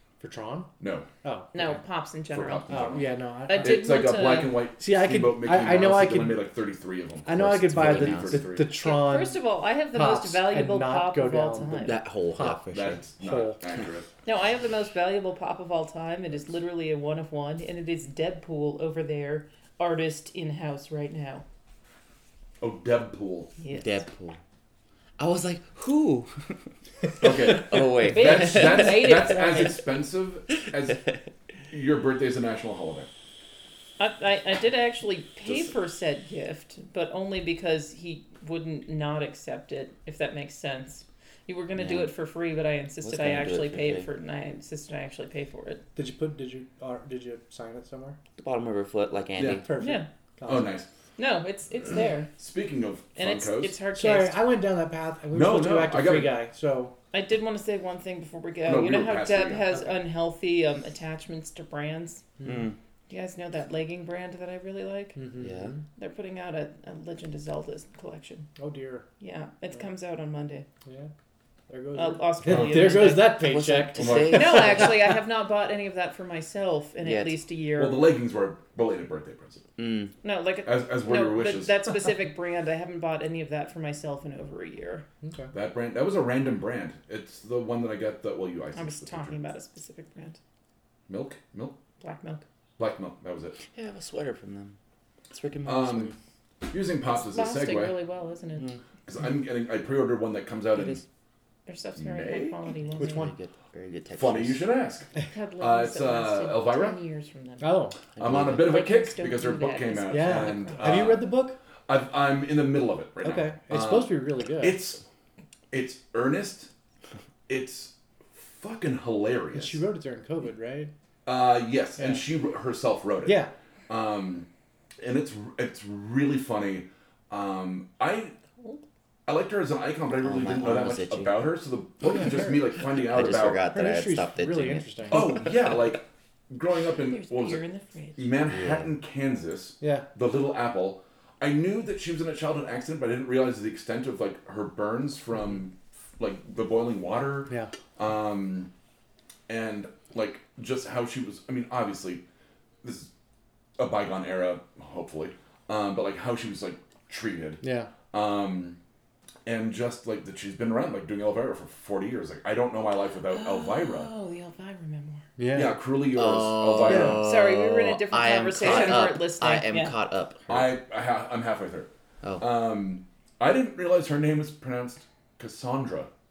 for Tron. No, Oh No, okay. pops in for general. Pop in Oh general. yeah, no. I, I I- did It's like a want to- black and white. See, I could- Steamboat Mickey I- I Mouse, know I like, they could- only made like thirty-three of them. I know I First could buy video the, now. the, the Tron. First of all, I have the Pops most and valuable not pop go of all down the- time. That whole, yeah, Huh. for sure. That's Hole. not accurate. No, I have the most valuable pop of all time. It is literally a one of one, and it is Deadpool over there, artist in house right now. Oh, Deadpool. Yes. Deadpool. I was like, who? Okay, Oh wait. Bitch, that's you that's, made it that's right. as expensive as your birthday's a national holiday. I, I, I did actually pay Just- for said gift, but only because he wouldn't not accept it, if that makes sense. You were gonna do Yeah. it for free, but I Was insisted I gonna do it actually for pay it free. for, and I insisted I actually pay for it. Did you put? Did you? Or, did you sign it somewhere? the bottom of her foot, like Andy. Yeah. Perfect. Yeah, Oh, nice. no, it's it's there, Speaking of and it's Funkos, it's hard Sorry, case. I went down that path. and We were No, supposed to no, go back to I got Free it. Guy. So I did want to say one thing before we go. No, you we know were how past Deb Free Guy. has unhealthy um, attachments to brands. Mm. You guys know that legging brand that I really Mm. like? Yeah. They're putting out a, a Legend of Zelda collection. Oh dear. Yeah, it Yeah. comes out on Monday. Yeah. There goes. Uh, it. Australia. there goes that It was paycheck. like to Oh my- say- No, actually, I have not bought any of that for myself in Yet. at least a year. well, the leggings were a belated birthday present, Mm. no, like as, as were your no, but wishes. that specific brand, I haven't bought any of that for myself in over a year. Okay. That brand that was a random brand. It's the one that I got. That well, you I, I sent was the talking picture. about a specific brand, milk, milk, black milk. black milk. That was it. Yeah, I have a sweater from them. It's Rick and Morty. Um, using pops as a Lasting segue really well, isn't it? Mm. because I'm getting. I pre-ordered one that comes out It in is. Their stuff's very high May? quality. Which woman. one? Very good, very good textures. Funny you should ask. Had Uh, leggings it's, that lasted uh, Elvira? 10 years from them. Oh, I'm on a bit of a kick Legends don't because her do book that. came out. yeah. And, uh, Have you read the book? I've, I'm in the middle of it right now. Okay, it's Uh, supposed to be really good. It's it's earnest. It's fucking And hilarious. she wrote it during COVID, right? uh, yes, and Yeah. she wr- herself wrote it. Yeah. Um, and it's it's really funny. Um, I I liked her as an icon, but I really Oh, my didn't know that arm much is itchy. about her. So the book Oh, Yeah, is just sure. me like finding out I just about. forgot Her that I had history's stopped it. really doing it. interesting. Oh yeah, like growing up in There's what was beer it, in the fridge. Manhattan, Kansas. Yeah. The Little Apple. I knew that she was in a childhood accident, but I didn't realize the extent of like her burns from like the boiling water. Yeah. Um, and like just how she was. I mean, obviously, this is a bygone era, hopefully. Um, but like how she was like treated. Yeah. Um, and just like that she's been around like doing Elvira for forty years. Like I don't know my life without Elvira. Oh, the Elvira memoir. Yeah. Yeah, cruelly yours, Oh, Elvira. Sorry, we were in a Oh, different I am conversation. caught We up. weren't listening. I am Yeah. caught up. I, I ha- I'm halfway through. Oh. Um, I didn't realize her name was pronounced Cassandra.